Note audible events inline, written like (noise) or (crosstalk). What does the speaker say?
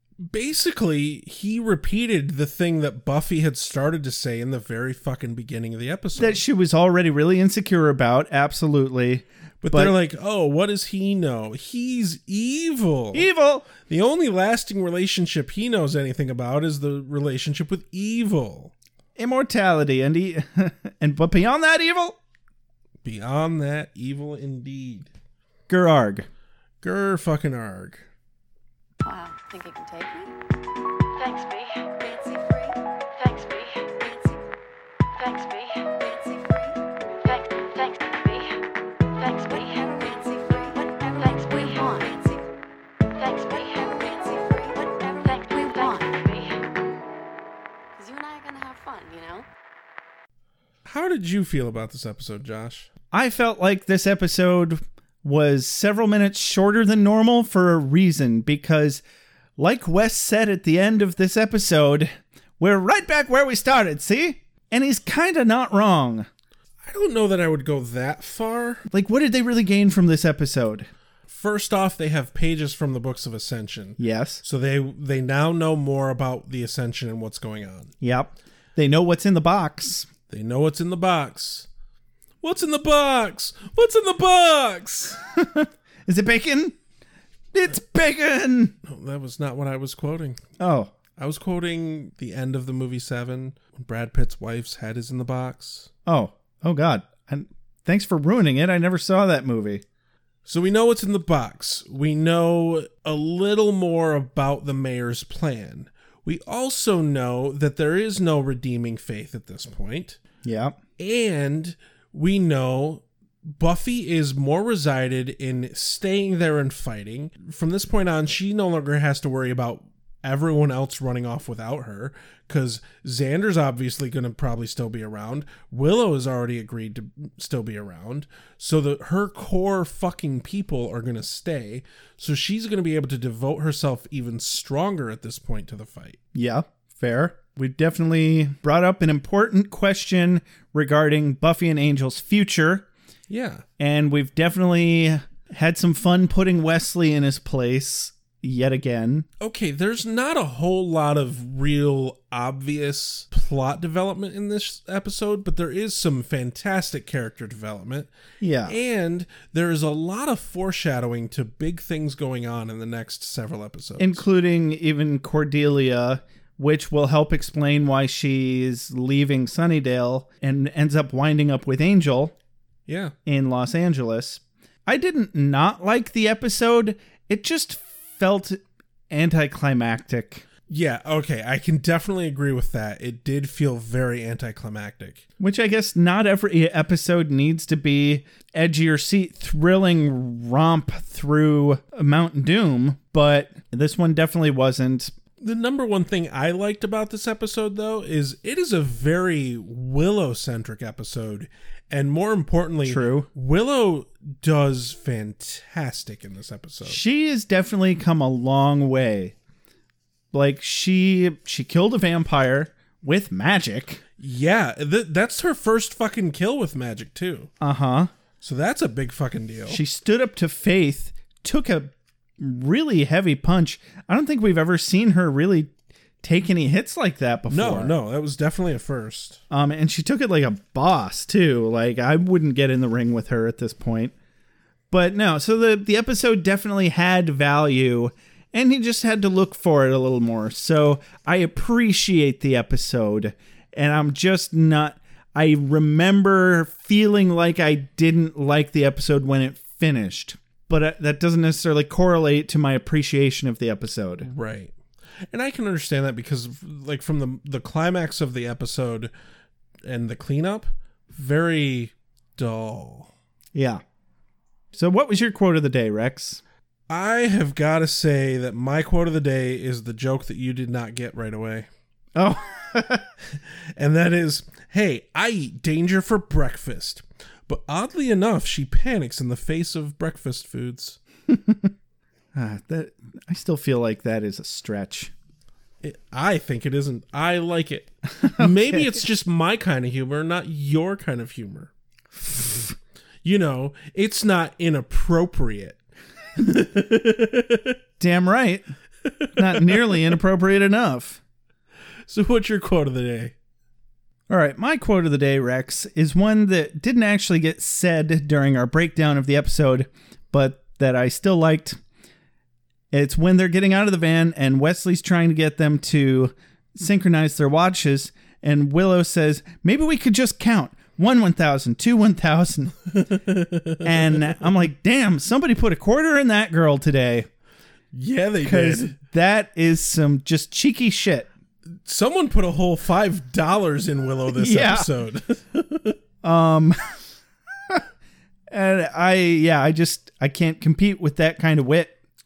Basically, he repeated the thing that Buffy had started to say in the very fucking beginning of the episode. That she was already really insecure about. Absolutely. But, But- they're like, oh, what does he know? He's evil. Evil. the only lasting relationship he knows anything about is the relationship with evil. immortality and e- (laughs) and but beyond that evil Beyond that, evil indeed. gerarg Grr fucking arg. Wow, think you can take me? Thanks, B. Fancy free, Thanks, B. fancy, Thanks, B. fancy free, Thanks, thanks, B. Thanks, B. whatever fancy free, whatever Thanks, we B. want. Fancy, Thanks, B. whatever fancy free, whatever Thanks, we want. thanks, B. Cause you and I are gonna have fun, you know? How did you feel about this episode, Josh? i felt like this episode was several minutes shorter than normal for a reason because like wes said at the end of this episode we're right back where we started see and he's kinda not wrong I don't know that I would go that far. like what did they really gain from this episode First off, they have pages from the books of Ascension. yes So they they now know more about the Ascension and what's going on. yep they know what's in the box They know what's in the box. What's in the box? What's in the box? is it bacon it's bacon That was not what I was quoting. oh I was quoting the end of the movie Seven when Brad Pitt's wife's head is in the box. Oh, oh God! And thanks for ruining it. I never saw that movie. So we know what's in the box. We know a little more about the mayor's plan. We also know that there is no redeeming faith at this point. Yeah. And we know Buffy is more resided in staying there and fighting. From this point on, she no longer has to worry about everyone else running off without her because Xander's obviously going to probably still be around. Willow has already agreed to still be around. So the, her core fucking people are going to stay. So she's going to be able to devote herself even stronger at this point to the fight. Yeah. Fair. We definitely brought up an important question regarding Buffy and Angel's future. Yeah. And we've definitely had some fun putting Wesley in his place yet again. okay, there's not a whole lot of real obvious plot development in this episode, but there is some fantastic character development. Yeah. And there is a lot of foreshadowing to big things going on in the next several episodes. including even Cordelia, which will help explain why she's leaving Sunnydale and ends up winding up with Angel yeah. in Los Angeles. I didn't not like the episode, it just felt anticlimactic, Yeah, okay, I can definitely agree with that. It did feel very anticlimactic. which I guess not every episode needs to be edgy or seat thrilling romp through Mount Doom, but this one definitely wasn't. The number one thing I liked about this episode, though, is it is a very Willow centric episode. And more importantly, True. Willow does fantastic in this episode. she has definitely come a long way like she she killed a vampire with magic yeah, th- that's her first fucking kill with magic, too. uh-huh So that's a big fucking deal. she stood up to faith took a really heavy punch i don't think we've ever seen her really take any hits like that before no, no, that was definitely a first. um and she took it like a boss too like i wouldn't get in the ring with her at this point but no so the the episode definitely had value and he just had to look for it a little more so i appreciate the episode and i'm just not i remember feeling like i didn't like the episode when it finished but uh, that doesn't necessarily correlate to my appreciation of the episode Right. And I can understand that because like from the the climax of the episode and the cleanup, very dull. yeah so what was your quote of the day rex I have got to say that my quote of the day is the joke that you did not get right away. oh (laughs) And that is, hey, I eat danger for breakfast. But oddly enough, she panics in the face of breakfast foods. Ah, that I still feel like that is a stretch. It, I think it isn't. I like (laughs) it. Maybe it's just my kind of humor, not your kind of humor. you know, it's not inappropriate. Damn right. Not nearly inappropriate enough. So, what's your quote of the day? All right, my quote of the day, Rex, is one that didn't actually get said during our breakdown of the episode, but that I still liked. It's when they're getting out of the van and Wesley's trying to get them to synchronize their watches, and Willow says, Maybe we could just count one 1,000, two 1,000. and I'm like, Damn, somebody put a quarter in that girl today. Yeah, they Because did. that is some just cheeky shit. Someone put a whole $5 in Willow (laughs) this Yeah. episode. And I, yeah, I just, I can't compete with that kind of wit.